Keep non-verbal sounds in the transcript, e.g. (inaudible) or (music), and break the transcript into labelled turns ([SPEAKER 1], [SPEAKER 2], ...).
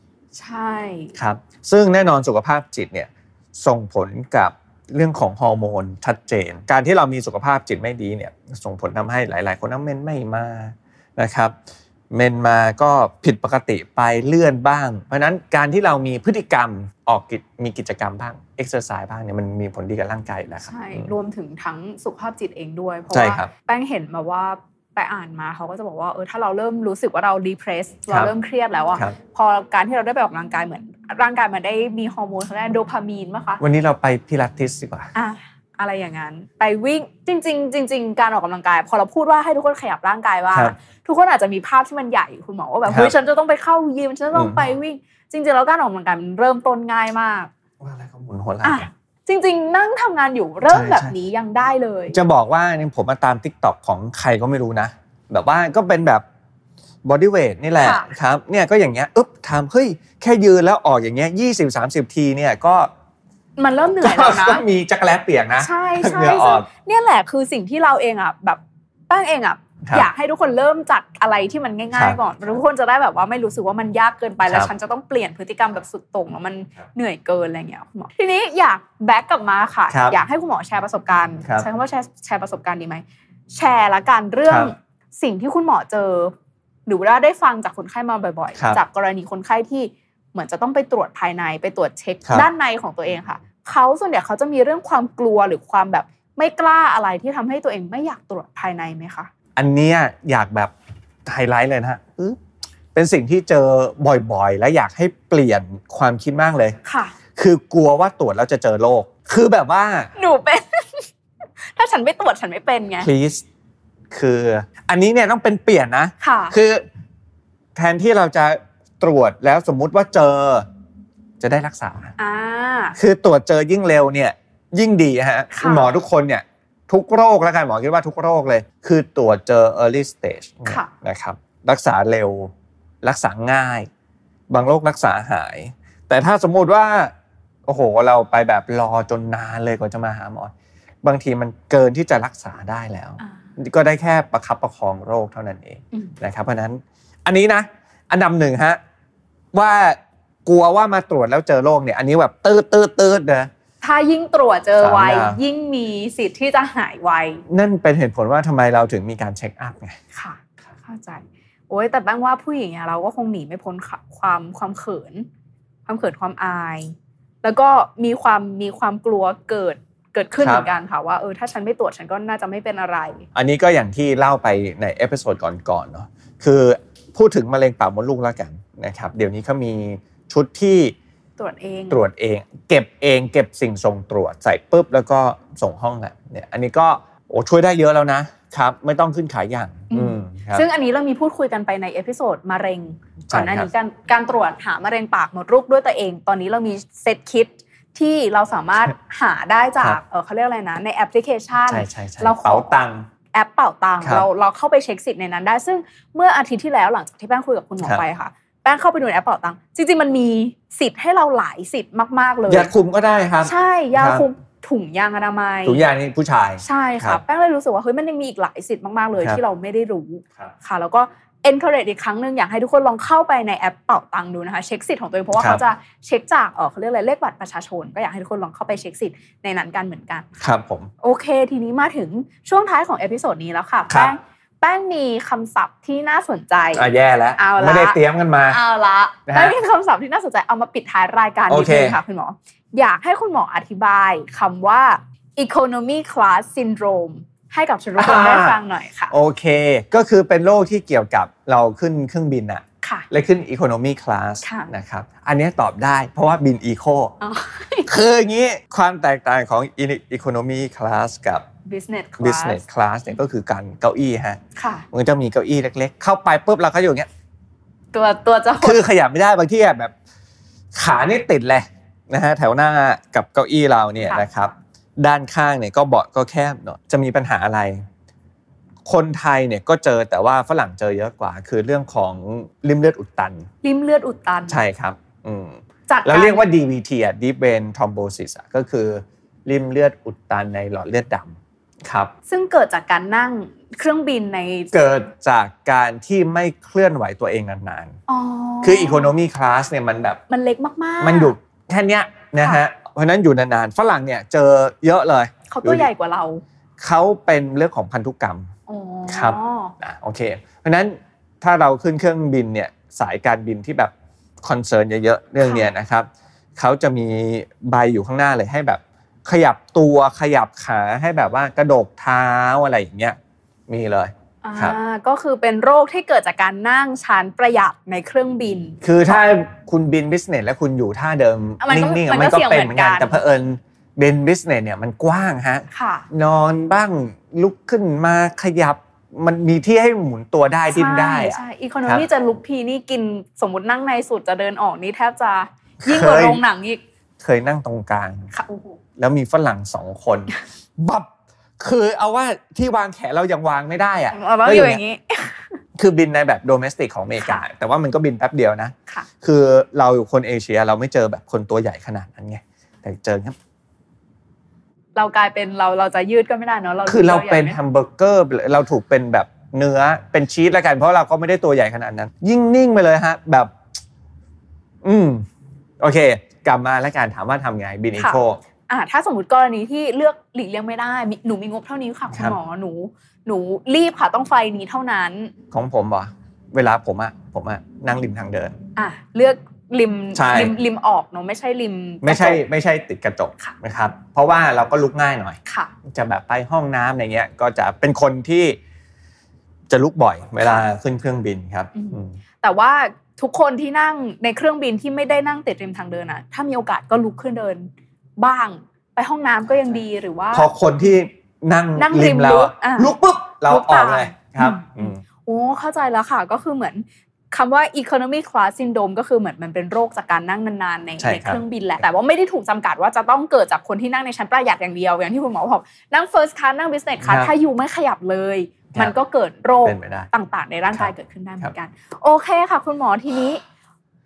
[SPEAKER 1] ใช่
[SPEAKER 2] ครับซึ่งแน่นอนสุขภาพจิตเนี่ยส่งผลกับเรื่องของฮอร์โมนชัดเจน การที่เรามีสุขภาพจิตไม่ดีเนี่ยส่งผลทำให้หลาย ๆ คนน้ำเมนไม่มานะครับเมนมาก็ผิดปกติไปเลื่อนบ้าง เพราะฉะนั้นการที่เรามีพฤติกรรมออกกิจมีกิจกรรมบ้างเอ็กซ์เซอร์ไซส์บ้างเนี่ยมันมีผลดีกับร่างกายอยู่แล้วครับ
[SPEAKER 1] ใช่
[SPEAKER 2] อืม
[SPEAKER 1] รวมถึงทั้งสุขภาพจิตเองด้วย เพราะ
[SPEAKER 2] ใช่
[SPEAKER 1] ว่า
[SPEAKER 2] ครับ
[SPEAKER 1] แป้งเห็นมาว่าไปอ่านมาเขาก็จะบอกว่าเออถ้าเราเริ่มรู้สึกว่าเราดีเพรสเรา
[SPEAKER 2] ครับ
[SPEAKER 1] เริ่มเครียดแล้วอะ
[SPEAKER 2] ครับ
[SPEAKER 1] พอการที่เราได้ไปออกกำลังกายเหมือน ร่างกายมันได้มีฮอร์โมนเขาเรียกโดพามีนมั้ยคะ
[SPEAKER 2] วันนี้เราไปพิลาทิสดีกว่า
[SPEAKER 1] อ่ะอะไรอย่างนั้น ไปวิ่งจริง ๆ จริง ๆ การออกกำลังกาย พอเราพูดว่าให้ทุกคนขยับร่างกายว่าง
[SPEAKER 2] ครับ
[SPEAKER 1] ทุกคนอาจจะมีภาพที่มันใหญ่คุณหมอว่าแบบ
[SPEAKER 2] ครับ
[SPEAKER 1] เฮ้ยฉันจะต้องไปเข้ายิมฉันจะต้อง
[SPEAKER 2] อืม
[SPEAKER 1] ไปวิ่ง จริง ๆ แล้วการออกกำลังกายมันเริ่มต้นง่ายมาก
[SPEAKER 2] ว่าอะไรก็หมุนหัวไหล่
[SPEAKER 1] อ่ะ จริง ๆ นั่งทำงานอยู่เริ่ม
[SPEAKER 2] ใช่
[SPEAKER 1] แบบนี้ยังได้เลย
[SPEAKER 2] จะบอกว่าเนี่ยผมมาตาม t ิ k t o k ของใครก็ไม่รู้นะ แบบว่าก็เป็นแบบบอดี้เวทนี่แหละครับเนี่ยก็อย่างเงี้ยอึ๊บทำเฮ้ย แค่ยืนแล้วออกอย่างเงี้ยยี่สิบสามสิบทีเนี่ยก็
[SPEAKER 1] มันเริ่มเหนื่อยแล้วนะ
[SPEAKER 2] ก็มีจักรแล้เปียกนะ
[SPEAKER 1] ใช่ใช่
[SPEAKER 2] เหงื่ออ
[SPEAKER 1] ซึ่
[SPEAKER 2] อง ก
[SPEAKER 1] เนี่ยแหละคือสิ่งที่เราเองอ่ะแบบแป้งเองอ่ะ
[SPEAKER 2] ครับ
[SPEAKER 1] อยากให้ทุกคนเริ่มจากอะไรที่มัน
[SPEAKER 2] ครั
[SPEAKER 1] ง่าย
[SPEAKER 2] บ
[SPEAKER 1] ๆก่อนทุกคนจะได้แบบว่าไม่รู้สึกว่ามันยากเกินไปแล้ว
[SPEAKER 2] ครับ
[SPEAKER 1] ฉันจะต้องเปลี่ยนพฤติกรรมแบบสุดโต่งแล้วมัน
[SPEAKER 2] ครับ
[SPEAKER 1] เหนื่อยเกินอะไรเงี้ยคุณหมอทีนี้อยากแบ็กกลับมาค่ะ
[SPEAKER 2] ครับ
[SPEAKER 1] อยากให้คุณหมอแชร์ประสบการณ์
[SPEAKER 2] ครับ
[SPEAKER 1] ใช้คำว่าแชร์แชร์ประสบการณ์ดีไหมแชร์ละกันเรื่อง
[SPEAKER 2] ครับ
[SPEAKER 1] สิ่งที่คุณหมอเจอ หรือว่าได้ฟังจากคนไข้มาบ่อย
[SPEAKER 2] ครับ
[SPEAKER 1] ๆ จากกรณีคนไข้ที่เหมือนจะต้องไปตรวจภายในไปตรวจเช็ค
[SPEAKER 2] ครับ
[SPEAKER 1] ด้านในของตัวเองค่ะเขาส่วนใหญ่เขาจะมีเรื่องความกลัวหรือความแบบไม่กล้าอะไรที่ทำให้ตัวเองไม่อยากตรวจภายในไหมคะ
[SPEAKER 2] อันเนี้ยอยากแบบไฮไลท์เลยนะฮะอื้อเป็นสิ่งที่เจอบ่อยๆ และอยากให้เปลี่ยนความคิดมากเลย
[SPEAKER 1] ค่ะ
[SPEAKER 2] คือกลัวว่าตรวจแล้วจะเจอโรคคือแบบว่า
[SPEAKER 1] หนูเป็น (laughs) ถ้าฉันไม่ตรวจฉันไม่เป็นไง
[SPEAKER 2] please คืออันนี้เนี่ยต้องเป็นเปลี่ยนนะ
[SPEAKER 1] ค่ะ
[SPEAKER 2] คือแทนที่เราจะตรวจแล้วสมมุติว่าเจอจะได้รักษา
[SPEAKER 1] อ่า
[SPEAKER 2] คือตรวจเจอยิ่งเร็วเนี่ยยิ่งดีฮะ
[SPEAKER 1] ค่ะ
[SPEAKER 2] หมอทุกคนเนี่ยทุกโรคแล้วกันหมอคิดว่าทุกโรคเลย คือตรวจเจอ early stage เนี่ย
[SPEAKER 1] ค่ะ
[SPEAKER 2] นะครับ รักษาเร็ว รักษาง่าย บางโรครักษาหาย แต่ถ้าสมมุติว่า โอ้โห เราไปแบบรอจนนานเลยกว่าจะมาหาหมอ บางทีมันเกินที่จะรักษาได้แล้ว
[SPEAKER 1] อ่า
[SPEAKER 2] ก็ได้แค่ประคับประคองโรคเท่านั้นเอง
[SPEAKER 1] อืม
[SPEAKER 2] นะครับเพราะฉะนั้นอันนี้นะอันดับหนึ่งฮะว่ากลัวว่ามาตรวจแล้วเจอโรคเนี่ยอันนี้แบบตืดตืดตืดนะ
[SPEAKER 1] ถ้ายิ่งตรวจเจอไว
[SPEAKER 2] สามอย่าง
[SPEAKER 1] ยิ่งมีสิทธิ์ที่จะหายไว
[SPEAKER 2] นั่นเป็นเหตุผลว่าทำไมเราถึงมีการเช็คอัพไง
[SPEAKER 1] ค่ะ เข้าใจ โอ้ยแต่แป้งว่าผู้หญิงอะเราก็คงหนีไม่พ้นค่ะความความเขิน ความเขินความอาย แล้วก็มีความมีความกลัวเกิดเกิดขึ้น
[SPEAKER 2] ครับ
[SPEAKER 1] เหมือนกันค่ะว่าเออถ้าฉันไม่ตรวจฉันก็น่าจะไม่เป็นอะไร
[SPEAKER 2] อันนี้ก็อย่างที่เล่าไปในเอพิโซดก่อนๆเนาะคือพูดถึงมะเร็งปากมดลูกแล้วกันนะครับเดี๋ยวนี้เขามีชุดที่
[SPEAKER 1] ตรวจเอง
[SPEAKER 2] ตรวจเอง เก็บเองเก็บสิ่งส่งตรวจใส่ปุ๊บแล้วก็ส่งห้องแหละเนี่ยอันนี้ก็โอ้ช่วยได้เยอะแล้วนะครับ ไม่ต้องขึ้นขายอย่างอืมครับ
[SPEAKER 1] ซึ่งอันนี้เรามีพูดคุยกันไปในเอพิโซดมะเร็ง
[SPEAKER 2] ใช่
[SPEAKER 1] ก่อนหน้า
[SPEAKER 2] ครับ
[SPEAKER 1] นี้การการตรวจหามะเร็งปากมดลูกด้วยตัวเอง ตอนนี้เรามีเซตคิดที่เราสามารถหาได้จากเออเขาเรียกอะไรนะในแอปพลิเคชัน
[SPEAKER 2] ใช่ใช่ใช่
[SPEAKER 1] เราขอ
[SPEAKER 2] เป๋าตังค์
[SPEAKER 1] แอปเป่าตัง
[SPEAKER 2] ครับ
[SPEAKER 1] เราเราเข้าไปเช็คสิทธิ์ในนั้นได้ ซึ่งเมื่ออาทิตย์ที่แล้วหลังจากที่แป้งคุยกับคุณหมอ
[SPEAKER 2] ครับ
[SPEAKER 1] ไปค่ะ แป้งเข้าไปดูในแอปเป่าตังจริงๆมันมีสิทธิ์ให้เราหลายสิทธิ์มากๆเลย
[SPEAKER 2] ยาคุมก็ได้ครับ
[SPEAKER 1] ใช่ยา
[SPEAKER 2] ครับ
[SPEAKER 1] คุมถุงยางอนามัย
[SPEAKER 2] ถุงยางนี่ผู้ชาย
[SPEAKER 1] ใช่
[SPEAKER 2] ครั
[SPEAKER 1] ค่ะ
[SPEAKER 2] บ
[SPEAKER 1] แป้งเลยรู้สึกว่าเฮ้ยมันยังมีอีกหลายสิทธิ์มากๆเลย
[SPEAKER 2] ครับ
[SPEAKER 1] ที่เราไม่ได้รู้ค่ะ แล้วก็ encourage อีกครั้งหนึ่งอยากให้ทุกคนลองเข้าไปในแอปเป่าตังดูนะคะเช็คสิทธิ์ของตัวเองเพราะว่าเขาจะเช็คจากเออเขาเรียกอะไรเลขบัตรประชาชน ก็อยากให้ทุกคนลองเข้าไปเช็คสิทธิ์ในนั้นกันเหมือนกัน
[SPEAKER 2] ครับผม
[SPEAKER 1] โอเค ทีนี้มาถึงช่วงท้ายของเอพิโซดนี้แล้วค่ะ
[SPEAKER 2] ครับ
[SPEAKER 1] แป้งแป้งมีคำศัพท์ที่น่าสนใจ
[SPEAKER 2] อ่ะแย่แล้ว
[SPEAKER 1] เอาละ
[SPEAKER 2] ไม่ได้เตรียมกันมา
[SPEAKER 1] เอาละ
[SPEAKER 2] นะฮะ
[SPEAKER 1] แป้งมีคำศัพท์ที่น่าสนใจเอามาปิดท้ายรายการนิดนึง
[SPEAKER 2] โอเค
[SPEAKER 1] ค่ะคุณหมอ อยากให้คุณหมออธิบายคำว่า economy class syndrome ให้กับทุกคนได้ฟังหน่อยค่ะ
[SPEAKER 2] โอเค ก็คือเป็นโรคที่เกี่ยวกับเราขึ้นเครื่องบินอะ
[SPEAKER 1] ค่ะ
[SPEAKER 2] และขึ้น Economy Class
[SPEAKER 1] ค่ะ
[SPEAKER 2] นะครับ อันเนี้ยตอบได้เพราะว่าบิน Eco
[SPEAKER 1] อ๋อ
[SPEAKER 2] คืออย่างนี้ความแตกต่างของ Economy Class กับ
[SPEAKER 1] business class
[SPEAKER 2] Business Class เนี่ยก็คือการเก้าอี้ฮะ
[SPEAKER 1] ค่ะ
[SPEAKER 2] มันจะมีเก้าอี้เล็ก ๆ เข้าไปปุ๊บเราก็อยู่อย่างเงี้ย
[SPEAKER 1] ตัวตัวจะหด
[SPEAKER 2] คือขยับไม่ได้บางที่แบบ ขานี่ติดเลยนะฮะแถวหน้ากับเก้าอี้เราเนี่ยนะครับ ด้านข้างเนี่ยก็เบาะก็แคบหน่อยจะมีปัญหาอะไร คนไทยเนี่ยก็เจอแต่ว่าฝรั่งเจอเยอะกว่า คือเรื่องของริมเลือดอุดตัน
[SPEAKER 1] ริมเลือดอุดตัน
[SPEAKER 2] ใช่ครับ อืม
[SPEAKER 1] จาก
[SPEAKER 2] แล้วเรียกว่า DVT อ่ะ Deep Vein Thrombosis อ่ะก็คือริมเลือดอุดตันในหลอดเลือดดำครับ
[SPEAKER 1] ซึ่งเกิดจากการนั่งเครื่องบินใน
[SPEAKER 2] เกิดจากการที่ไม่เคลื่อนไหวตัวเองนาน
[SPEAKER 1] อ๋อ
[SPEAKER 2] ๆ คือ Economy Class เนี่ยมันแบบ
[SPEAKER 1] มันเล็กมากๆ
[SPEAKER 2] มันอยู่แค่เนี้ยนะฮะ เพราะฉะนั้นอยู่นานๆ ฝรั่งเนี่ยเจอเยอะเลย
[SPEAKER 1] เขาตัวใหญ่กว่าเรา
[SPEAKER 2] เขาเป็นเรื่องของพันธุกรรม
[SPEAKER 1] อ๋อ
[SPEAKER 2] ครับ นะโอเค เพราะฉะนั้นถ้าเราขึ้นเครื่องบินเนี่ยสายการบินที่แบบคอนเซิร์นเยอะๆเรื่องเนี้ยนะครับเขาจะมีใบอยู่ข้างหน้าเลยให้แบบ ขยับตัวขยับขาให้แบบว่ากระดกเท้าอะไรอย่างเงี้ยมีเลย
[SPEAKER 1] อ่า
[SPEAKER 2] ครับ
[SPEAKER 1] ก็คือเป็นโรคที่เกิดจากการนั่งชานประหยัดในเครื่องบิน
[SPEAKER 2] คือถ้าคุณบินบิสเนสและคุณอยู่ท่าเดิม
[SPEAKER 1] มันก็
[SPEAKER 2] นิ่งๆอะ
[SPEAKER 1] มันก็เสี่ยง
[SPEAKER 2] เป็น
[SPEAKER 1] เห
[SPEAKER 2] เห
[SPEAKER 1] มื
[SPEAKER 2] มื
[SPEAKER 1] อ
[SPEAKER 2] อ
[SPEAKER 1] กั
[SPEAKER 2] น นกัน นแต่เผอิญบินบิสเนสเนี่ยมันกว้างฮะ
[SPEAKER 1] ค่ะ
[SPEAKER 2] นอนบ้างลุกขึ้นมาขยับมันมีที่ให้หมุนตัวได้ดิ้นได้อะ
[SPEAKER 1] ใช่อีโคโน
[SPEAKER 2] ครับ
[SPEAKER 1] มี่จะลุกทีนี่กินสมมตินั่งในสุดจะเดินออกนี่แทบจะยิ่งกว่า
[SPEAKER 2] เคย
[SPEAKER 1] โรงหนังอีก
[SPEAKER 2] เคยนั่งตรงกลาง
[SPEAKER 1] ค่ะโอ้โห
[SPEAKER 2] แล้วมีฝรั่งสองคน
[SPEAKER 1] (laughs)
[SPEAKER 2] บับคือเอาว่าที่วางแขนเรายังวางไม่ได้อะ
[SPEAKER 1] เอาแล้วอยู่อย่างนี้
[SPEAKER 2] คือบินในแบบโดเมสติกของอเมริกา แต่ว่ามันก็บินแป๊บเดียวนะ
[SPEAKER 1] ค่ะ
[SPEAKER 2] คือเราอยู่คนเอเชียเราไม่เจอแบบคนตัวใหญ่ขนาดนั้นไงแต่เจอครับ
[SPEAKER 1] เรากลายเป็นเราเราจะยืดก็ไม่ได้เนาะเรา
[SPEAKER 2] คือเราเป็น
[SPEAKER 1] ใหญ่
[SPEAKER 2] แฮมเบอร์เกอร์เราถูกเป็นแบบเนื้อเป็นชีสละกันเพราะเราก็ไม่ได้ตัวใหญ่ขนาดนั้น ยิ่งนิ่งไปเลยฮะแบบ อืม โอเค กลับมาแล้วการถามว่าทำไงบินอีโค
[SPEAKER 1] อ่าถ้าสมมติกรณีที่เลือกหลีกเลี่ยงไม่ได้มีหนูมีงบเท่านี้ค่ะคุ
[SPEAKER 2] ค
[SPEAKER 1] ณ
[SPEAKER 2] รับ
[SPEAKER 1] หมอหนูหนูรีบค่ะต้องไฟนี้เท่านั้น
[SPEAKER 2] ของผมเหรอเวลาผมอะผมอะนั่งริมทางเดิน
[SPEAKER 1] อ่ะเลือกริม
[SPEAKER 2] ใช่
[SPEAKER 1] ริมริมออกเนาะไม่ใช่ริม
[SPEAKER 2] ไม่ใช่
[SPEAKER 1] กระจก
[SPEAKER 2] ไม่ใช่ติดกระจก
[SPEAKER 1] ค่ะ
[SPEAKER 2] นะครับ เพราะว่าเราก็ลุกง่ายหน่อย
[SPEAKER 1] ค่ะ
[SPEAKER 2] จะแบบไปห้องน้ำอะไรเงี้ย ก็จะเป็นคนที่จะลุกบ่อย เวลาขึ้นเครื่องบินครับ
[SPEAKER 1] อืม
[SPEAKER 2] อืม
[SPEAKER 1] แต่ว่าทุกคนที่นั่งในเครื่องบินที่ไม่ได้นั่งติดริมทางเดินอ่ะ ถ้ามีโอกาสก็ลุกขึ้นเดินบ้าง ไปห้องน้ำก็ยังดีหรือว่า
[SPEAKER 2] พอคนที่นั่ง
[SPEAKER 1] นั่งริม
[SPEAKER 2] ริมเราอะ
[SPEAKER 1] อ่ะ
[SPEAKER 2] ลุกปุ๊บเรา
[SPEAKER 1] ลุก
[SPEAKER 2] อ
[SPEAKER 1] ตา
[SPEAKER 2] อ
[SPEAKER 1] ม
[SPEAKER 2] กเลยครับ
[SPEAKER 1] อื
[SPEAKER 2] อื
[SPEAKER 1] ม
[SPEAKER 2] ม
[SPEAKER 1] โอ้เข้าใจแล้วค่ะ ก็คือเหมือนคำว่า economy class syndrome ก็คือเหมือนมันเป็นโรคจากการนั่งนานๆใน
[SPEAKER 2] ใช่
[SPEAKER 1] ใน
[SPEAKER 2] ค
[SPEAKER 1] เค
[SPEAKER 2] รับ
[SPEAKER 1] รื่องบินแหละ แต่ว่าไม่ได้ถูกจำกัดว่าจะต้องเกิดจากคนที่นั่งในชั้นประหยัดอย่างเดียว อย่างที่คุณหมอบอกนั่ง first class นั่ง business class ถ้าอยู่ไม่ขยับเลย มันก็เกิดโรค
[SPEAKER 2] เป็นไปได้
[SPEAKER 1] ต่างๆ ในร่างกาย
[SPEAKER 2] ครับ
[SPEAKER 1] เกิดขึ้นได้เหมือนกัน โอเคค่ะ คุณหมอทีนี้